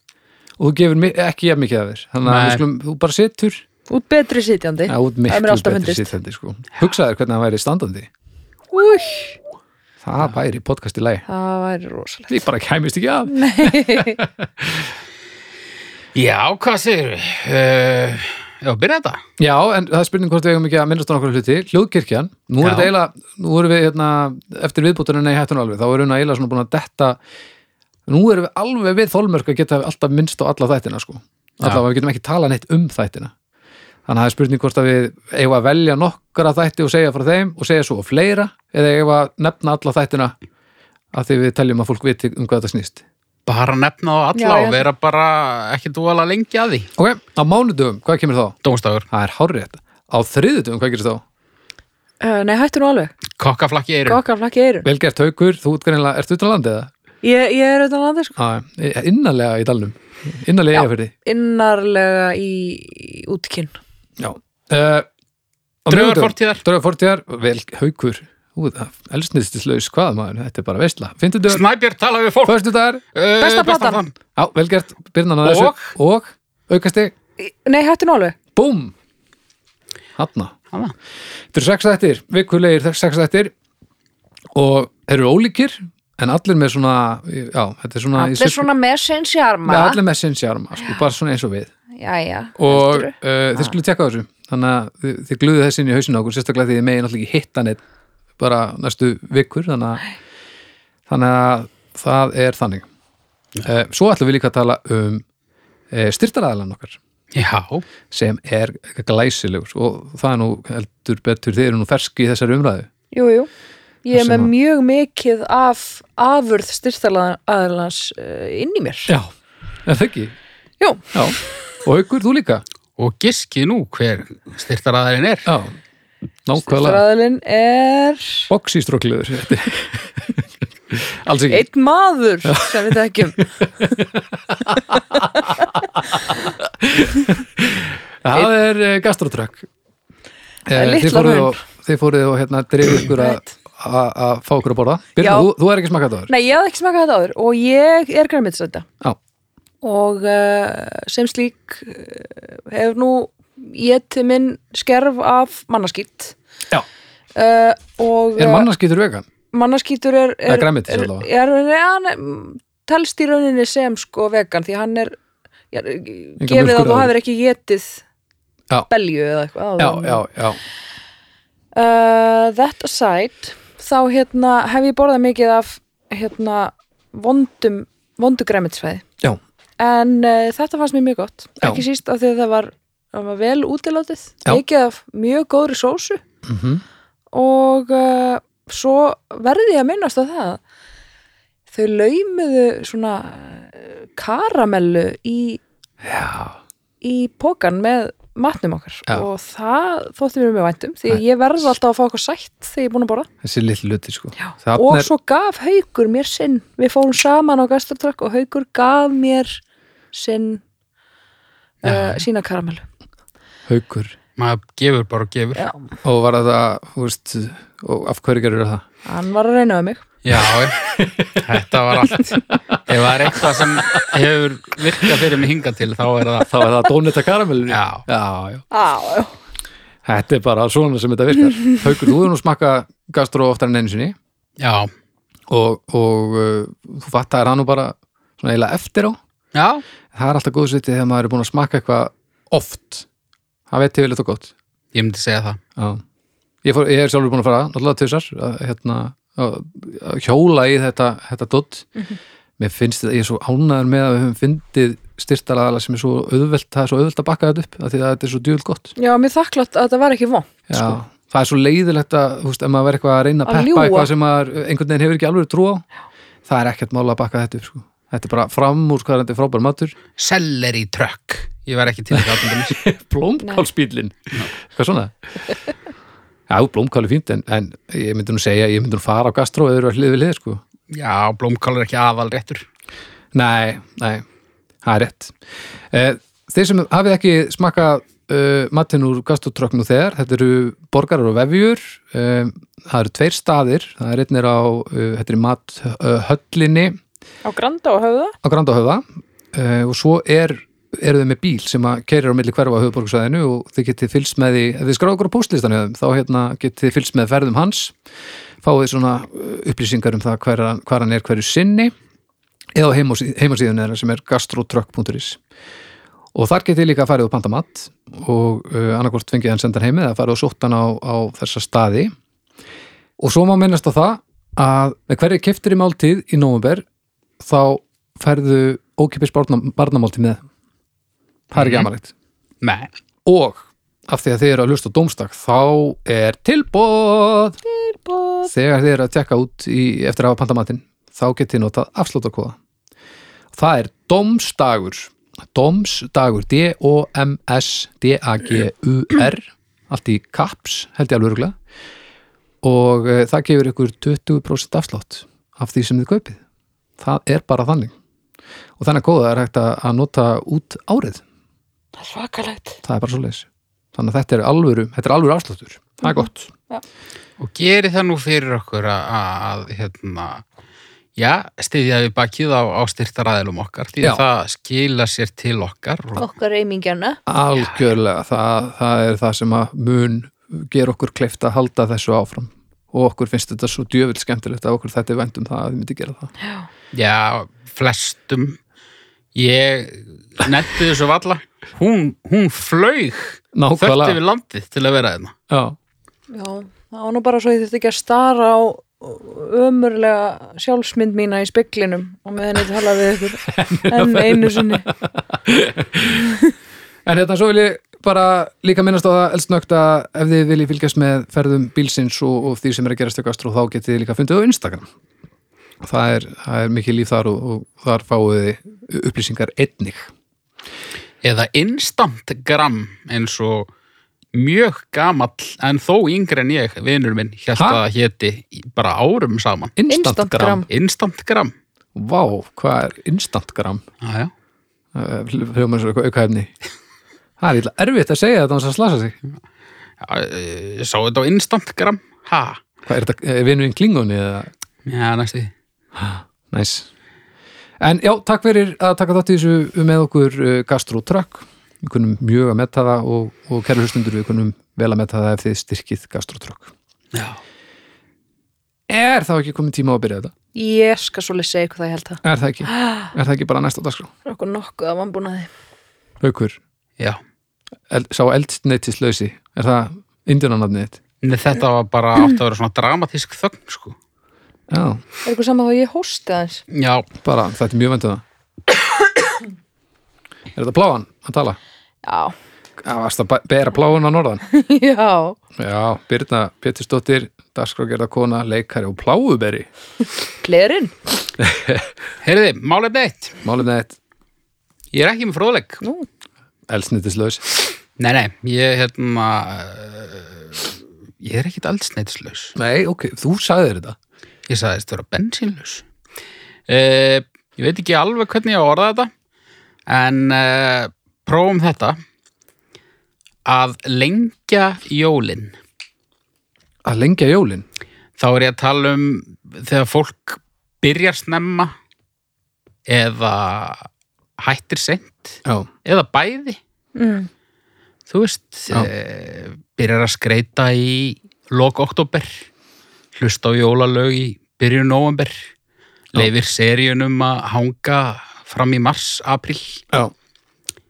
og þú gefur mi- ekki jafn mikið af þér þannig að Nei. við skulum, þú bara situr út betri sitjandi já, út Það er mér miklu alltaf betur fundist. sitjandi sko. Hugsaður hvernig hann væri standandi Új, Það væri podcast í lagi það væri rosalegt Því bara kæmist ekki af Já, hvað segir við? Uh, já, byrja þetta. Já, en það er spurning hvort við eigum ekki að minnast á okkur hluti Hljóðkirkjan, nú er Já. þetta eiginlega, nú erum við hérna, eftir viðbútunina í hættunum alveg, þá erum við eiginlega svona búin að detta nú erum við alveg við þólmörk að geta alltaf minnst á alla þættina sko allavega við getum ekki talað neitt um þættina þannig að það er spurning hvort að við eigum að velja nokkra þætti og segja frá þeim og segja svo fleira eða eigum að nefna alla þættina að því við teljum að fólk viti um hvað þetta snýst Bara nefna á alla Já, já. og vera bara ekki dúala lengi að því. Ok, á mánudum, hvað kemur þá? Dómstafur, Það er hárrétt. Á þriðudum, hvað gerist þá? uh, nei, hættu nú alveg, kokkaflakki eirum. gokkar flakki eirun Vel gert haukur, þú útgreinlega, ertu utan landið eða? ég, ég er auðvitað landi sko Já, innarlega í dalnum innarlega í eða innarlega í, í útkinn Já uh, Draugar fortíðar. Draugar fortíðar, vel haukur Ú, það elsnistislaus hvað maður, þetta er bara veistla Fyndu dögur, Snæbjörn tala við fólk. förstu dagar Uh, Besta platan. Já, vel gert, byrna náða Og? þessu Og, aukasti, nei, hættu nú alveg búm Hanna, Hana. þetta eru sex þættir Vikulegir sex þættir Og þeir eru ólíkir En allir með svona, já, þetta er svona í Allir sirku- svona með sinn sjarma Með allir með sinnsjárma, sko, bara svona eins og við Jæja, og heldurðu? uh, þið skulle tekka á þessu þannig að þið, þið gluðu þessi inn í hausinu á okkur sérstaklega því þið megin alltaf ekki hitta neitt bara næstu vikur þannig að, þannig að það er þannig uh, svo ætlum við líka að tala um uh, styrtaræðalan okkar Já. sem er glæsilegur og það er nú heldur betur þið eru nú ferski í þessari umræðu Jú, jú Ég er sem með að- mjög mikið af afurð styrstalaðalans uh, inn í mér já, er það ekki? Jú, Já, og haukur, þú líka og giskið nú hver styrtaraðarinn er já, nákvæmlega Stræðlinn er boxistrókliður alls ekki einn maður sem við þekkjum það er uh, gastrotrökk er Eh, þið litla fóruð raun. og- þið fóruð og hérna drifðu ykkur að að- að fá ykkur að borða Birna, Já. þú, þú er ekki smakað það Nei, ég hafði ekki smakað þetta áður og ég er græmiðsrætta Já. og uh, sem slík uh, hefur nú getið minn skerf af mannaskýtt Já. uh, og er mannaskýtur vegan? mannaskýtur er, Eða grænmetis er, allavega. er, er, hann er telst í rauninni sem sko vegan því hann er já, gefið mjólkur að þú áður. hafir ekki getið Já. belju eða eitthvað já, áður. já, já, Uh, that aside þá hérna hef ég borðað mikið af hérna vondum vondugræmitsfæði já, en uh, þetta fannst mér mjög gott Já. ekki síst af því að það var, það var vel útilátið Já. mikið af mjög góðri sósu Mhm. og uh, svo verði ég að minnast á það þau laumuðu svona eh, karamellu í, já. í pokan með matnum okkar Já. og það þótti mér mjög væntum því að ég verði alltaf að fá eitthvað sætt þegar ég er búin að borða þessi litlu luti sko og Þarna er- svo gaf Haugur mér sinn við fórum saman á gastrotrökk og Haugur gaf mér sinn uh, sína karamelu haukur maður gefur bara og gefur Já. og var það, þú veist og af hverju gerir það? hann var að reyna um mig Já, ég- þetta var allt. Ef það er eitthvað sem hefur virkað fyrir mig hingað til, þá er það þá er það dónetta karamellinu Já. já, já. á, þetta er bara svona sem þetta virkar haukur, þú er nú smakað gastró oftar en einu sinni Já, og, og uh, þú fattar það nú bara svona eiginlega eftir á já, það er alltaf góðsviti þegar maður er búin að smakka eitthvað oft það veit ég vel eitthvað gott ég myndi segja það Já. ég, fór, ég er sjálfur búin að fara náttúrulega tvisar að, hérna, að, að hjóla í þetta, þetta dott mér finnst þetta, ég er svo ánæður með að við höfum fyndið styrtaraðala sem er svo auðvelt það er svo auðvelt að bakka þetta upp af því að þetta er svo djúvel gott já, mér þakklátt að það var ekki von Já, það er svo leiðilegt að, þú veist, ef maður verið eitthvað að reyna að Að peppa ljúga. eitthvað sem maður einhvern veginn hefur ekki alveg trú á það er ekkert mála að bakka þetta upp sko. þetta er bara framúrskarandi frábær matur Celery truck, ég var ekki til þetta átundumis blómkálspílin hvað svona já, blómkál er fínt en, en ég myndi nú segja, ég myndi nú fara á gastró eða eru að hlið við hlið sko Já, blómkál er ekki aðal réttur nei, nei, það er rétt eh, þeir sem hafið ekki smakka uh, matinn úr gastrótröknu þegar, þetta eru borgarar og vefjur um, það eru tveir staðir, það er einnir á uh, þetta er mat uh, höllinni á granda og höfða á Grandahöfða uh, og svo er, eru þau með bíl sem að keirir á milli hverfa á höfuborgsvæðinu og þið getið fylgst með því, ef þið skráðu okkur á póstlistan hefðum, þá hérna getið þið fylgst með ferðum hans fáið svona uh, upplýsingar um það hver, hann- hvar hann er hverju sinni eða á heimás- heimasíðunni þeirra sem er gastrotrökk.is og þar getið þið líka farið og panta mat og uh, annarkvort fengið hann sendan heimi eða farið og sótt hann á, á þessa staði og svo má minnast á það að með hverju keftir í máltíð í nómumber þá færðu ókipis barna, barnamálti með það er ekki Mhm. amalegt Nei, og af því að þið eru að hlusta á dómstak þá er tilbóð þegar þið eru að tekka út í, eftir að hafa pantamatinn þá getið þið notað afsláttakóða það er domstagur domstagur D-O-M-S-D-A-G-U-R allt í kaps held ég alveg örgulega og e, það gefur ykkur 20% afslátt af því sem þið kaupið það er bara þannig og þannig að góða er hægt að að nota út árið svakalegt það er bara svo leis þannig að þetta er alvöru, þetta er alvöru afsláttur það er gott og geri það nú fyrir okkur að, að hérna Já, stiðja við bakið á, á styrtaraðilum okkar því Já. að það skila sér til okkar og okkar eimingjana Algjörlega, það, það er það sem að mun gera okkur kleift að halda þessu áfram og okkur finnst þetta svo djöfild skemmtilegt að okkur þetta er vænt um það að þið myndi gera það já, flestum ég nettu þessu valla hún, hún flaug þögt Nákvæmlega, yfir landið til að vera hérna. já, þeirna já, það var nú bara svo ég þurfti ekki að stara á ömurlega sjálfsmynd mína í speklinum og með henni tala við ykkur enn einu sinni en hérna svo vil ég bara líka minnast á það eldsnögt að ef þið viljið fylgjast með ferðum bílsins og, og því sem er að gerast eitthvað astró þá getið þið líka fundið á Instagram það er, það er mikið líf þar og, og þar fáið þið upplýsingar einnig eða instantgram eins og mjög gamall en þó yngri en ég, vinur minn held Ha? að það héti í- bara árum saman Instantgram Instantgram. instantgram Vá, hvað er instantgram? já, já. Hljóðum eins og eitthvað aukaefni Það er illa erfitt að segja þetta án þess að slasa sig Já, eh, ég sá þetta á instantgram ha, Hvað er þetta, vinnu í klingunni eða? já, næstu því. Næs En já, takk fyrir að taka þátt í þessu með okkur uh, Gastro Truck Við kunum mjög að metta það og, og kæru hlustundur við kunum vel að metta það ef þið styrkið Gastro Truck já, Er þá ekki komin tíma á að byrja þetta? Ég skal svolítið segja ykkur það, ég held það. Er það ekki? Er það ekki bara næst á dagskrá? Það er okkur nokkuð af vannbúnaði. Haukur, já el, sá eldsneitislausi Er það indunanafnið þitt? Nei, þetta var bara átt að vera svona dramatísk þögn sko. Já, Er ykkur saman þá ég hósti aðeins? já, bara, þetta er mjög vendið það Er þetta pláan að tala? Já. Já, varst að bæ- bera pláun á norðan? Já. Já, Birna Pétursdóttir, dagskrágerða kona, leikari og pláuberi. Glerinn? heyrði, málefni eitt Málum þetta ég er ekki með fróðleik Nú. elsnittislaus. nei, nei, ég hérna eh, ég er ekkit eldsneitslaus Nei, ok, þú sagðir þetta. Ég sagðist vera bensínlaus. Uh, ég veit ekki alveg hvernig ég á að orða þetta, en uh, prófum þetta að lengja jólin. Að lengja jólin. Þá er ég að tala um þegar fólk byrjar snemma eða hættir seint Já, eða bæði. Mm. Þú veist, Já. uh, byrjar að skreita í lok oktober, hlusta á jólalög í byrjun november, Já. leifir seríunum að hanga fram í mars, april. já,